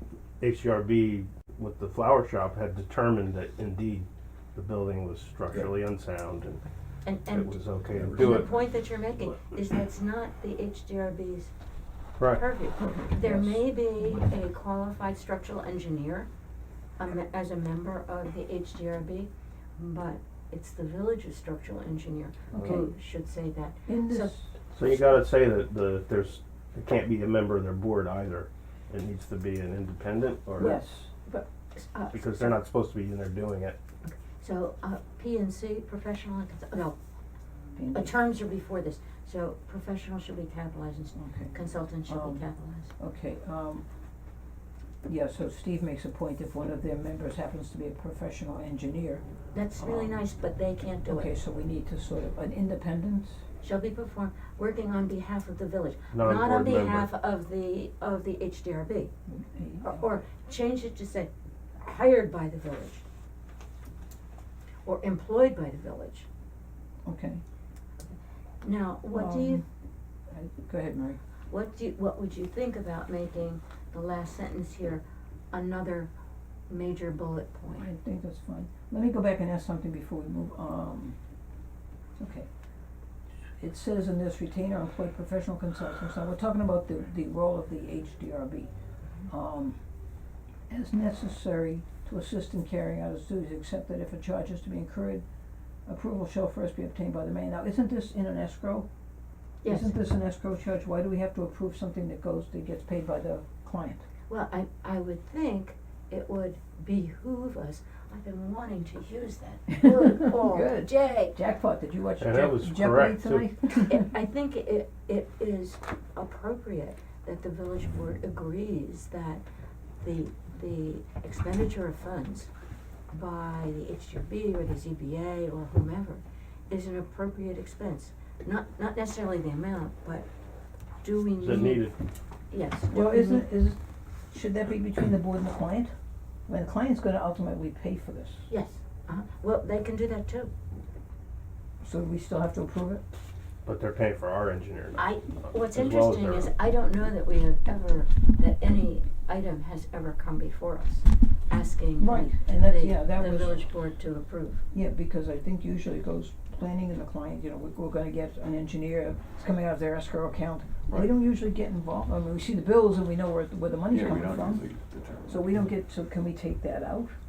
the HCRB with the flower shop had determined that indeed the building was structurally unsound and And, it and was okay to And do the it. point that you're making is that's not the HDRB's Right, purview. There Yes. may be a qualified structural engineer a me- as a member of the HDRB, but it's the village's structural engineer who should say that. In So- this, so you gotta say that the, there's, it can't be a member of their board either. It needs to be an independent or. yes, Uh, Because they're not supposed to be in there doing it. So, uh, P and C, professional and consult, no, in uh, this- terms are before this, so professional should be capitalized and okay. consultant should Um, be capitalized. Okay, um, yeah, so Steve makes a point if one of their members happens to be a professional engineer. That's really um, nice, but they can't do Okay, it. so we need to sort of, an independent, Shall be performed, working on behalf of the village, Not a not on board member. behalf of the, of the HDRB. a- Or, or change it to say hired by the village. Or employed by the village. okay. Now, what do you, um, I- Go ahead, Mary. what do, you- what would you think about making the last sentence here another major bullet point? I think that's fine. Let me go back and ask something before we move, um, okay. It says in this retain or employ professional consultants, now we're talking about the, the role of the HDRB. Um, as necessary to assist in carrying out its duties, except that if a charge is to be incurred, approval shall first be obtained by the mayor. Now, isn't this in an escrow? Yes. Isn't this an escrow charge? Why do we have to approve something that goes, that gets paid by the client? Well, I, I would think it would behoove us, I've been wanting to use that word all Good. day. Jackpot, did you watch And Jeopardy that tonight? was correct, too. It, I think it, it is appropriate that the village board agrees that the, the expenditure of funds by the HGB or the ZBA or whomever is an appropriate expense. Not, not necessarily the amount, but do we need? Is it needed? Yes. do Well, we isn't, need- is, should that be between the board and the client? I mean, the client's gonna ultimately pay for this, Yes, uh-huh, well, they can do that too. so we still have to approve it? But they're paying for our engineer now. I, what's as well as interesting their is, own. I don't know that we have ever, that any item has ever come before us, asking the, Right, and that's, the- yeah, that the was- village board to approve. Yeah, because I think usually it goes planning and the client, you know, we're, we're gonna get an engineer, it's coming out of their escrow account. We Right. don't usually get involved, I mean, we see the bills and we know where, the- where the money's Yeah, we coming don't from, usually determine. so we don't get, so can we take that out?